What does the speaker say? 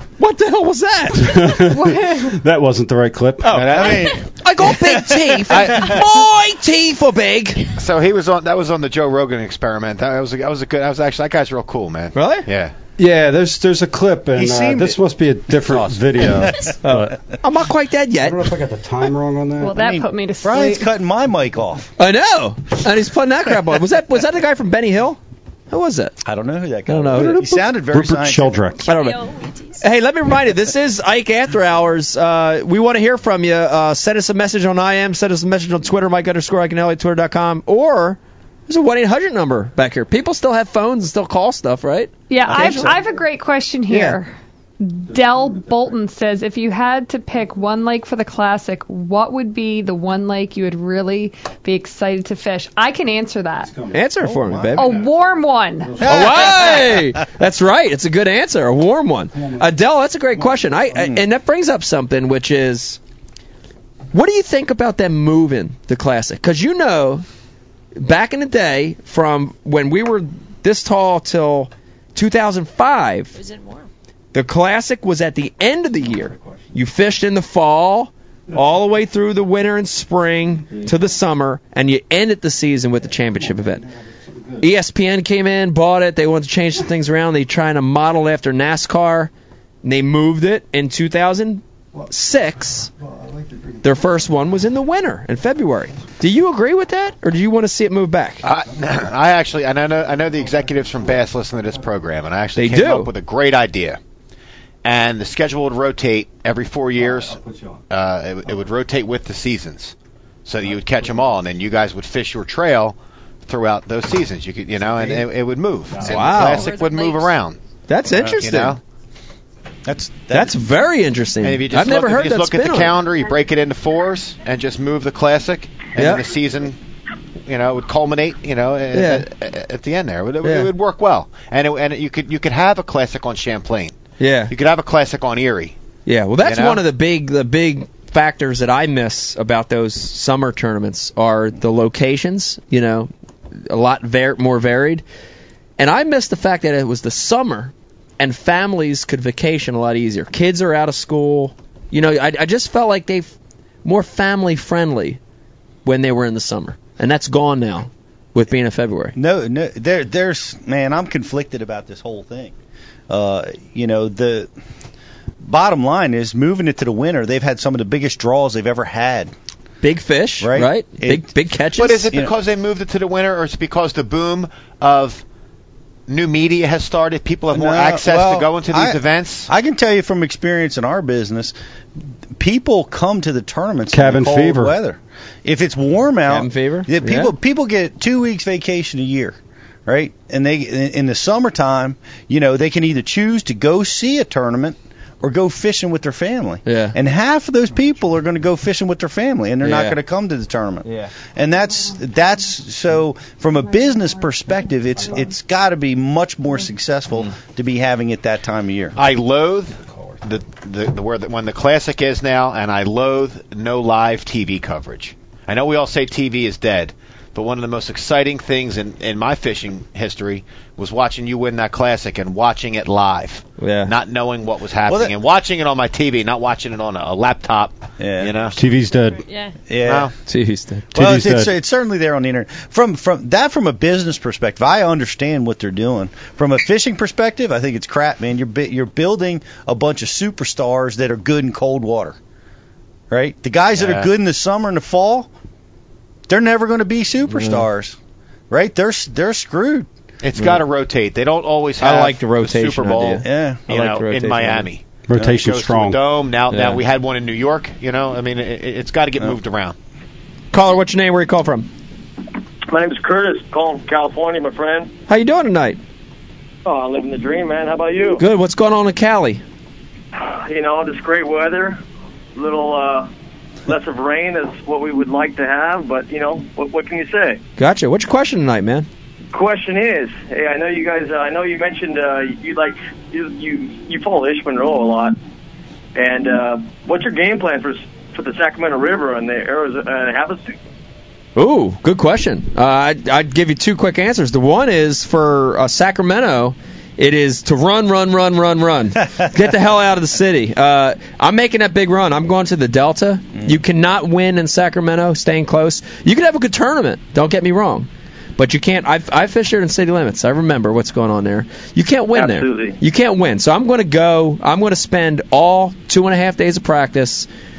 What the hell was that? That wasn't the right clip. Oh, I mean, I got big teeth. My teeth are big. So he was on. That was on the Joe Rogan experiment. That was. a- That was a good. That was actually. That guy's real cool, man. Really? Yeah. Yeah, there's there's a clip, and He uh, seemed this must be a different video. But I'm not quite dead yet. I don't know if I got the time wrong on that. Well, that put me to sleep. Brian's cutting my mic off. I know. And he's putting that crap on. Was that was that the guy from Benny Hill? Who was that? I don't know who that guy. I don't know. He sounded very Rupert scientific. Sheldrake. I don't know. Hey, let me remind you, this is Ike After Hours. Uh, we want to hear from you. Uh, send us a message on IM, send us a message on Twitter, Mike underscore Ike and LA, Twitter.com, or there's a 1 800 number back here. People still have phones and still call stuff, right? Yeah, I've, Cancel. I've a great question here. Dell Bolton says, if you had to pick one lake for the classic, what would be the one lake you would really be excited to fish? I can answer that. Answer for Oh, me, baby. A warm one. Away! That's right. It's a good answer, a warm one. Adele, that's a great question. I, I and that brings up something, which is, what do you think about them moving the classic? Because you know, back in the day, from when we were this tall till 2005, Is it warm? the classic was at the end of the year. You fished in the fall, all the way through the winter and spring to the summer, and you ended the season with the championship event. E ESPN came in, bought it. They wanted to change some things around. They trying to model after NASCAR. And they moved it in 2006. Their first one was in the winter in February. Do you agree with that, or do you want to see it move back? I, I actually, and I know, I know the executives from Bass listen to this program, and I actually They came do. up with a great idea. And the schedule would rotate every four years. Uh, it, would- it would rotate with the seasons, so that you would catch them all, and then you guys would fish your trail throughout those seasons. You could, you know, and it, it would move. And the Wow. classic would move around. Uh, That's You know? interesting. That's that's very interesting. And if you just I've never look, heard if you that just spin look at on the it. calendar, you break it into fours, and just move the classic, and Yeah. then the season, you know, would culminate, you know, at- Yeah. at, at the end there. It would, it Yeah. would work well, and it, and you could you could have a classic on Champlain. Yeah. You could have a classic on Erie. Yeah, well, that's You know? one of the big the big factors that I miss about those summer tournaments are the locations. You know, a lot var- more varied, and I miss the fact that it was the summer and families could vacation a lot easier. Kids are out of school. You know, I, I just felt like they f- more family friendly when they were in the summer, and that's gone now with being in February. No, no, there, there's man, I'm conflicted about this whole thing. Uh, you know, the bottom line is moving it to the winter. They've had some of the biggest draws they've ever had. Big fish, right? right? It- Big big catches. But is it You know. because they moved it to the winter, or is it because the boom of new media has started? People have more No, access well, to go into these I- events. I can tell you from experience in our business, people come to the tournaments Cabin in the cold fever. weather. If it's warm out, Cabin fever? Yeah, people Yeah. people get two weeks vacation a year, right? And they in the summertime, you know, they can either choose to go see a tournament or go fishing with their family. Yeah. And half of those people are going to go fishing with their family, and they're not Yeah. going to come to the tournament. Yeah. And that's that's so from a business perspective, it's it's got to be much more successful to be having it that time of year. I loathe the, the, the word that when the classic is now, and I loathe no live TV coverage. I know we all say TV is dead, but one of the most exciting things in, in my fishing history was watching you win that classic and watching it live. Yeah. Not knowing what was happening and watching it on my TV, not watching it on a, a laptop. Yeah. You know. TV's dead. Yeah. Yeah. Wow. TV's dead. Well, TV's it's, it's, dead. it's certainly there on the internet. From from that from a business perspective, I understand what they're doing. From a fishing perspective, I think it's crap, man. You're bi- you're building a bunch of superstars that are good in cold water, right? The guys that Yeah. are good in the summer and the fall, they're never going to be superstars, right? They're s- they're screwed. It's got to rotate. They don't always have. I like the rotation Super Bowl. idea. Yeah. you I like know, the rotation in Miami. idea. You know, Rotation's it goes to the strong. Dome now. Yeah. Now we had one in New York. You know, I mean, it, it- it's got to get moved around. Caller, what's your name? Where you call from? My name is Curtis, calling from California, my friend. How you doing tonight? Oh, I'm living the dream, man. How about you? Good. What's going on in Cali? You know, this great weather, little uh, less of rain is what we would like to have, but you know, what, what can you say? Gotcha. What's your question tonight, man? Question is, hey, I know you guys. Uh, I know you mentioned uh, you like you you you follow Ish Monroe a lot, and uh, what's your game plan for s- for the Sacramento River and the Arizona and Havasu? Ooh, good question. Uh, I'd, I'd give you two quick answers. The one is for uh, Sacramento. It is to run, run, run, run, run. Get the hell out of the city. Uh, I'm making that big run. I'm going to the Delta. You cannot win in Sacramento, staying close. You can have a good tournament. Don't get me wrong. But you can't. I, I fished there in city limits. I remember what's going on there. You can't win Absolutely. there. You can't win. So I'm going to go. I'm going to spend all two and a half days of practice